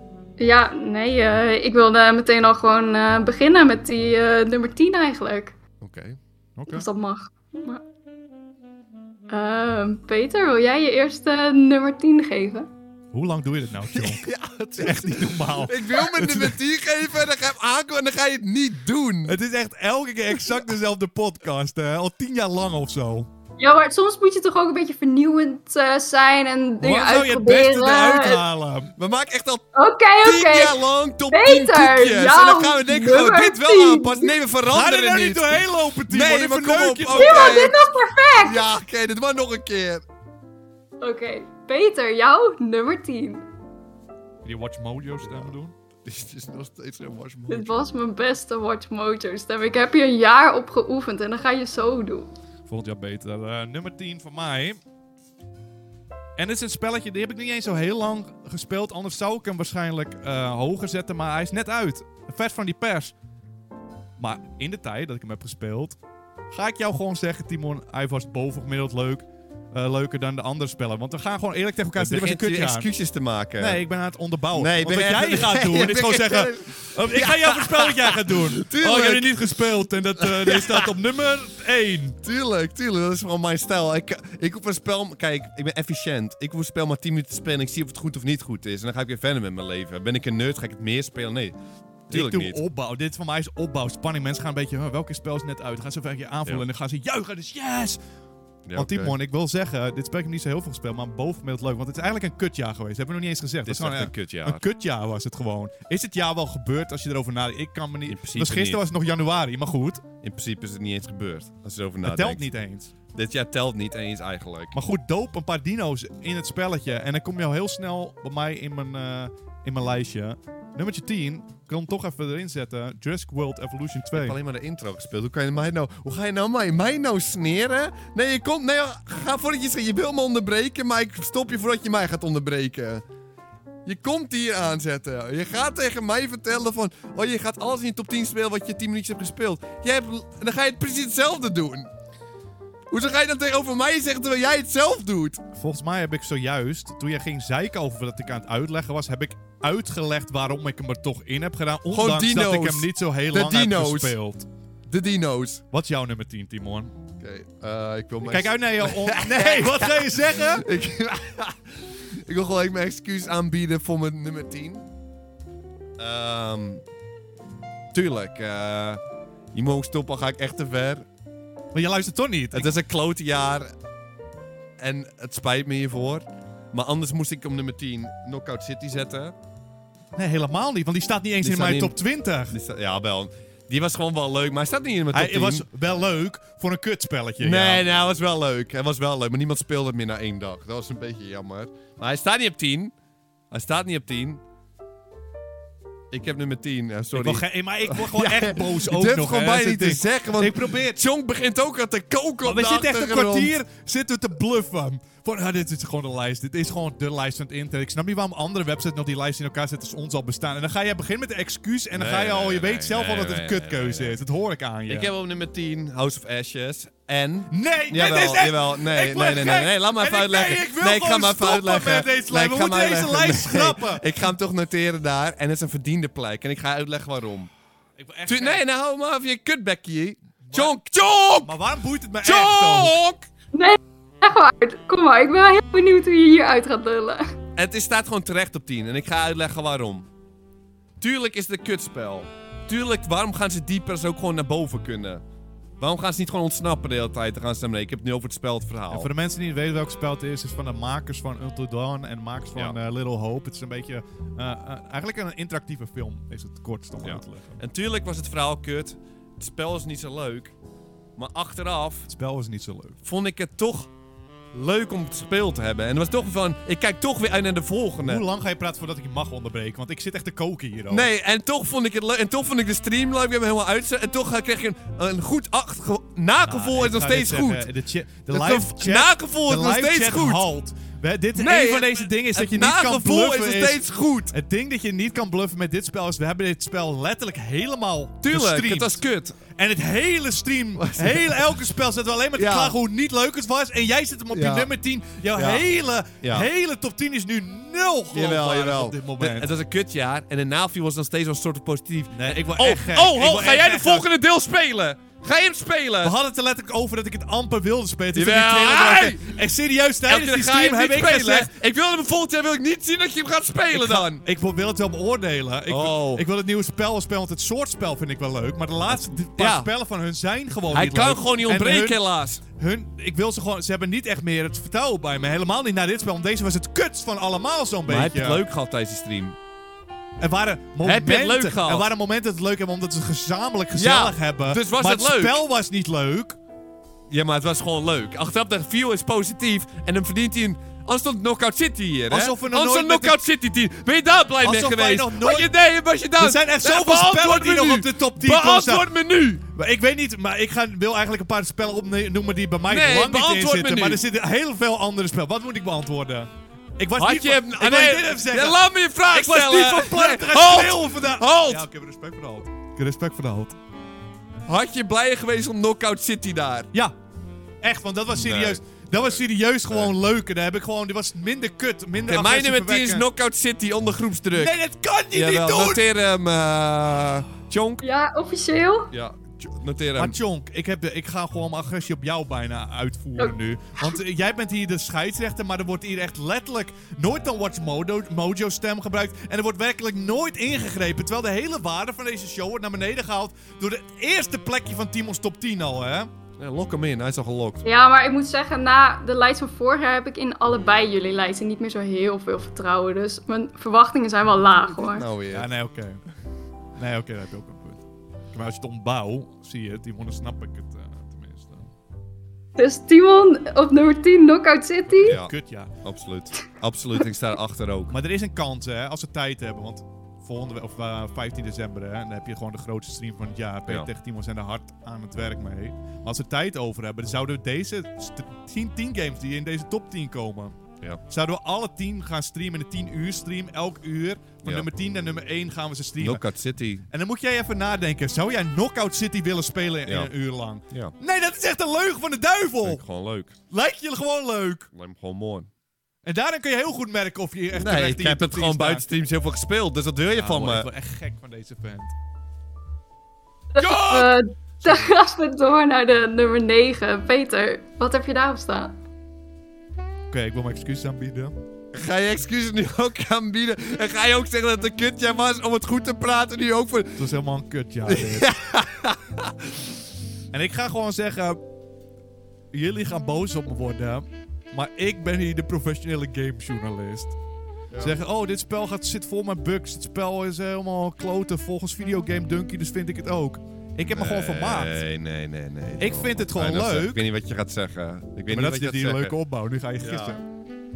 Ja, nee, eh, ik wilde meteen al gewoon eh, beginnen met die eh, nummer 10 eigenlijk. Oké. Oké. Als dat mag. Maar... Ehm, Peter, wil jij je eerste eh, nummer 10 geven? Hoe lang doe je dit nou, John? Ja, het Echt niet normaal. Ik wil me de metier geven en dan ga je hem aankomen en dan ga je het niet doen. Het is echt elke keer exact dezelfde podcast. hè. Al tien jaar lang of zo. Ja, maar soms moet je toch ook een beetje vernieuwend eh, zijn en dingen Hoe zou je het uitproberen. beste eruit halen? We maken echt al Oké, oké. 10 jaar lang top 10 Peter, koekjes. En jouw dan gaan we denken, gaan we nummer dit wel 10. aanpassen? Nee, we Ga er veranderen nou niet. niet doorheen lopen, Timon. Nee, Ik maar kom verneuk op. je Oh. Oké. Timon, dit was perfect! Ja, oké, dit was nog een keer. Oké, Peter, jouw nummer 10. toch. Die Watch Mojo stemmen doen. Dit is nog steeds een was Dit was mijn beste Watch Mojo stem. Ik heb hier een jaar op geoefend en dan ga je zo doen. Volgend jaar beter. Eh, nummer 10 van mij. En dit is een spelletje, die heb ik niet eens zo heel lang gespeeld. Anders zou ik hem waarschijnlijk eh, hoger zetten. Maar hij is net uit. Vers van die pers. Maar in de tijd dat ik hem heb gespeeld... Ga ik jou gewoon zeggen, Timon, hij was bovengemiddeld leuk. eh, leuker dan de andere spellen. Want we gaan gewoon eerlijk tegen elkaar Je zeggen, dit begint was een je kutjaar. excuses te maken. Nee, ik ben aan het onderbouwen. Nee, ik Want ben wat echt- jij gaat doen, Nee, is ik gewoon ben zeggen... echt- "Oh, Ik ga jou voorspellen wat jij gaat doen. Tuurlijk. Oh, jullie niet gespeeld. En dat eh, die staat op nummer 1. Tuurlijk, tuurlijk. Dat is gewoon mijn stijl. Ik, ik hoef een spel... Kijk, ik ben efficiënt. Ik hoef een spel maar 10 minuten te spelen en ik zie of het goed of niet goed is. En dan ga ik weer verder met mijn leven. Ben ik een nerd? Ga ik het meer spelen? Nee. Tuurlijk ik doe niet. opbouw. Dit voor mij is opbouw. Spanning. Mensen gaan een beetje, huh, welke spel is net uit? Dan gaan ze even een keer aanvoelen Ja. en dan gaan ze juichen. Dus yes! Ja, want oké. Timon, ik wil zeggen, dit spel heb ik niet zo heel veel gespeeld, maar bovengemiddeld leuk. Want het is eigenlijk een kutjaar geweest. Dat hebben we nog niet eens gezegd. Dit is dat echt gewoon een kutjaar. Een kutjaar was het gewoon. Is het jaar wel gebeurd als je erover nadenkt? Ik kan me niet... In Dus principe gisteren niet. was het nog januari, maar goed. In principe is het niet eens gebeurd. Als je erover Dat nadenkt. telt niet eens. Dit jaar telt niet eens eigenlijk. Maar goed, doop een paar dino's in het spelletje. En dan kom je al heel snel bij mij in mijn, eh, in mijn lijstje. Nummertje 10, kan toch even erin zetten. Jurassic World Evolution Ik 2. heb alleen maar de intro gespeeld. Hoe, kan je mij nou, hoe ga je nou mij, mij nou sneren? Nee, je komt... Nee, ga voordat je... Je wil me onderbreken, maar ik stop je voordat je mij gaat onderbreken. Je komt hier aanzetten. Je gaat tegen mij vertellen van... Oh, je gaat alles in je top 10 spelen wat je 10 minuutjes hebt gespeeld. Jij hebt, en dan ga je het precies hetzelfde doen. Hoezo ga je dan tegenover mij zeggen terwijl jij het zelf doet? Volgens mij heb ik zojuist, toen jij ging zeiken over dat ik aan het uitleggen was, heb ik uitgelegd waarom ik hem er toch in heb gedaan. Ondanks dat ik dino's. hem niet zo heel De lang dino's. heb gespeeld. De dino's. Wat is jouw nummer 10, Timon? Oké, eh, ik wil mijn... Kijk uit naar je... on- Nee, wat ga je zeggen? Ik, ik wil gewoon even mijn excuus aanbieden voor mijn nummer 10. Ehm, tuurlijk. eh, je mag stoppen, al ga ik echt te ver. Maar je luistert toch niet? Het is een klote jaar. En het spijt me hiervoor. Maar anders moest ik om nummer 10 Knockout City zetten. Nee, helemaal niet, want die staat niet eens Die in staat mijn niet top in- 20. Die sta- Dus, ja, wel. Die was gewoon wel leuk, maar hij staat niet in mijn top Hij 10. was wel leuk voor een kutspelletje. ja. Nee, nee, hij was wel leuk. Hij was wel leuk, maar niemand speelde het meer na één dag. Dat was een beetje jammer. Maar hij staat niet op 10. Hij staat niet op 10. Ik heb nummer 10, eh, Ik sorry. wil geen- maar ik word gewoon echt boos je ook durft nog. gewoon hè, bijna zit niet te ik- zeggen, want- Ik probeer... Chong begint ook al te koken Maar op we de zitten echt een achtergrond. kwartier zitten te bluffen. Van, ah, dit is gewoon een lijst. Dit is gewoon de lijst van het internet. Ik snap niet waarom andere websites nog die lijst in elkaar zetten als ons al bestaan. En dan ga je beginnen met een excuus en dan Nee, ga je al... nee, je nee, weet zelf nee, al dat het nee, een nee, kutkeuze nee, nee. is. Dat hoor ik aan je. Ik heb op nummer 10 House of Ashes. En... Nee, Jawel, dit is echt... jawel. Nee, ik word nee, nee, nee, gek. nee. Laat maar En even ik- nee, uitleggen. ik wil ik ga gewoon maar even stoppen uitleggen. met deze Nee, lijst. ik We ga moeten maar deze uitleggen. lijst Nee, schrappen. Ik ga hem toch noteren daar. En het is een verdiende plek. En ik ga uitleggen waarom. Ik word echt Tu- gek. nee, nou hou maar af je kutbekkie. Chonk, chonk! Maar waarom boeit het me echt dan? Chonk! Nee, leg wel uit. Kom maar, ik ben wel heel benieuwd hoe je hier uit gaat lullen. Het is, staat gewoon terecht op 10 en ik ga uitleggen waarom. Tuurlijk is het een kutspel. Tuurlijk, waarom gaan ze diepers ook gewoon naar boven kunnen? Waarom gaan ze niet gewoon ontsnappen de hele tijd? Dan gaan ze naar beneden. Ik heb het nu over het spel, het En verhaal. voor de mensen die niet weten welk spel het is, is van de makers van Until Dawn en de makers van Ja. eh, Little Hope. Het is een beetje, eh, eh, eigenlijk een interactieve film, is het kort om Ja. uit te leggen. En tuurlijk was het verhaal kut. Het spel is niet zo leuk. Maar achteraf Het spel was niet zo leuk. vond ik het toch leuk om gespeeld te hebben. En het was toch van, ik kijk toch weer uit naar de volgende. Hoe lang ga je praten voordat ik je mag onderbreken? Want ik zit echt te koken hier al. Nee, en toch vond ik het leuk. En toch vond ik de stream leuk. We hebben helemaal uitzet. En toch eh, kreeg je een, een goed acht- nagevoel Ah, ik is nog ga steeds dit goed. zeggen, De, chi- de Het live gev- chat, nagevoel is de nog live steeds chat goed. halt. We- dit, Nee, een van het- deze dingen is dat het je niet kan nagevoel bluffen. is is- nog steeds goed. Het ding dat je niet kan bluffen met dit spel is, we hebben dit spel letterlijk helemaal Tuurlijk, gestreamd. het was kut. En het hele stream, heel elke spel zetten we alleen maar te Ja. klagen hoe niet leuk het was. En jij zit hem op je Ja. nummer 10. Jouw Ja. hele, Ja. hele top 10 is nu nul Oh, geloofwaardig op dit Het, moment. het was een kutjaar en de naviel was nog steeds wel een soort van positief. Nee, ik word oh, echt gek. oh, Ik oh, word ga echt jij de gek. volgende deel spelen? Ga je hem We spelen? hadden het er letterlijk over dat ik het amper wilde spelen. Dus Jawel, hey! En serieus, Elke tijdens keer die ga je stream hem heb niet ik spelen. gezegd... Ik wil hem volgend jaar wil ik Oh, niet zien dat je hem gaat spelen ik ga- dan. Ik wil wil het wel beoordelen. Ik, Oh. ik wil het nieuwe spel wel spelen, want het soort spel vind ik wel leuk. Maar de laatste paar Ja. spellen van hun zijn gewoon Hij niet kan leuk. gewoon niet En ontbreken hun- helaas. Hun, ik wil ze gewoon, ze hebben niet echt meer het vertrouwen bij me. Helemaal niet naar dit spel, want deze was het kutst van allemaal zo'n Maar beetje. heb je het leuk gehad tijdens die stream? Er waren momenten, Heb je het leuk gehad? Er waren momenten dat het leuk hebben, omdat ze het gezamenlijk gezellig Ja, hebben. dus was maar het het, leuk? spel was niet leuk. Ja, maar het was gewoon leuk. Achteraf de view is positief en dan verdient hij een... Anders stond Knockout City hier, hè? Alsof we nog Anders nooit stond met Knockout City team. Ben je daar blij mee Alsof wij geweest? nog nooit- Had je nee, was je daar... Er zijn echt zoveel Beantwoord spellen die me nog nu. op de top 10 komen staan. Beantwoord me nu! Maar ik weet niet, maar ik ga, wil eigenlijk een paar spellen opnoemen die bij mij Nee, lang niet in beantwoord me zitten. nu. Maar er zitten heel veel andere spellen. Wat moet ik beantwoorden? Ik was Had niet je van- hem... ik ah, wou nee, dit even zeggen. ja, laat me je vraag ik was stellen. niet van plan te Nee, gaan halt. schreeuwen vandaag. Halt. Ja, ik heb respect voor de halt. Ik heb respect voor de halt. Had je blij geweest om Knockout City daar? Ja. Echt, want dat was serieus. Dat was serieus gewoon leuk. En daar heb ik gewoon... Dit was minder kut, minder Oké, mijn nummer 10 is nog. Knockout City onder groepsdruk. Nee, dat kan je Jawel, niet doen! noteer hem, eh, Chonk. Ja, officieel? Ja, Ch- noteer Maar hem. Chonk, ik, heb de, ik ga gewoon mijn agressie op jou bijna uitvoeren nu. Want eh, jij bent hier de scheidsrechter, maar er wordt hier echt letterlijk nooit een Watch Mojo, Mojo stem gebruikt. En er wordt werkelijk nooit ingegrepen. Terwijl de hele waarde van deze show wordt naar beneden gehaald door het eerste plekje van Timo's top 10 al, hè? Ja, lok hem in, hij is al gelokt. Ja, maar ik moet zeggen, na de lijst van vorig jaar heb ik in allebei jullie lijsten niet meer zo heel veel vertrouwen. Dus mijn verwachtingen zijn wel laag hoor. Nou weer. Ja, nee, oké. Nee, oké, daar heb je ook een punt. Maar als je het ontbouwt, zie je het, Timo, dan snap ik het eh, tenminste. Dus Timon op nummer 10, Knockout City. Ja. Kut, ja. Absoluut. Absoluut, ik sta erachter ook. Maar er is een kans, hè, als we tijd hebben. Want volgende we- of eh, 15 december, hè, en dan heb je gewoon de grootste stream van het jaar. Peter Ja. tegen Timo zijn er hard aan het werk mee. Maar als we tijd over hebben, dan zouden we deze st- 10, 10 games die in deze top 10 komen, Ja. zouden we alle 10 gaan streamen in een 10 uur stream. Elk uur van Ja. nummer 10 naar nummer 1 gaan we ze streamen. Knockout City. en dan moet jij even nadenken, zou jij Knockout City willen spelen in Ja. een uur lang? Ja. Nee, dat is echt een leugen van de duivel! Vind ik gewoon leuk. Lijkt je gewoon leuk. Lijkt me gewoon mooi. En daarin kun je heel goed merken of je echt terecht Nee, in ik je heb top het 10 gewoon staat. buiten streams heel veel gespeeld, dus dat wil je Ja, van hoor, Ik me. word echt gek van deze vent. Eh, dan gaan we door naar de nummer 9. Peter, wat heb je daarop staan? Oké, ik wil mijn excuses aanbieden. Ga je excuses nu ook aanbieden? En ga je ook zeggen dat het een kutjaar was om het goed te praten nu ook voor... Het was helemaal een kutjaar. dit. en ik ga gewoon zeggen... Jullie gaan boos op me worden. Maar ik ben hier de professionele gamejournalist. Zeggen, oh, dit spel gaat, zit vol met bugs. Het spel is helemaal kloten volgens Videogame Dunky, dus vind ik het ook. Ik heb me gewoon vermaakt. Nee, nee, nee, nee. Ik vind het gewoon Nee, dat is- leuk. Ik weet niet wat je gaat zeggen. Ik weet Maar dat is dit niet wat je hier een gaat leuke zeggen. opbouw. Nu ga je gisteren.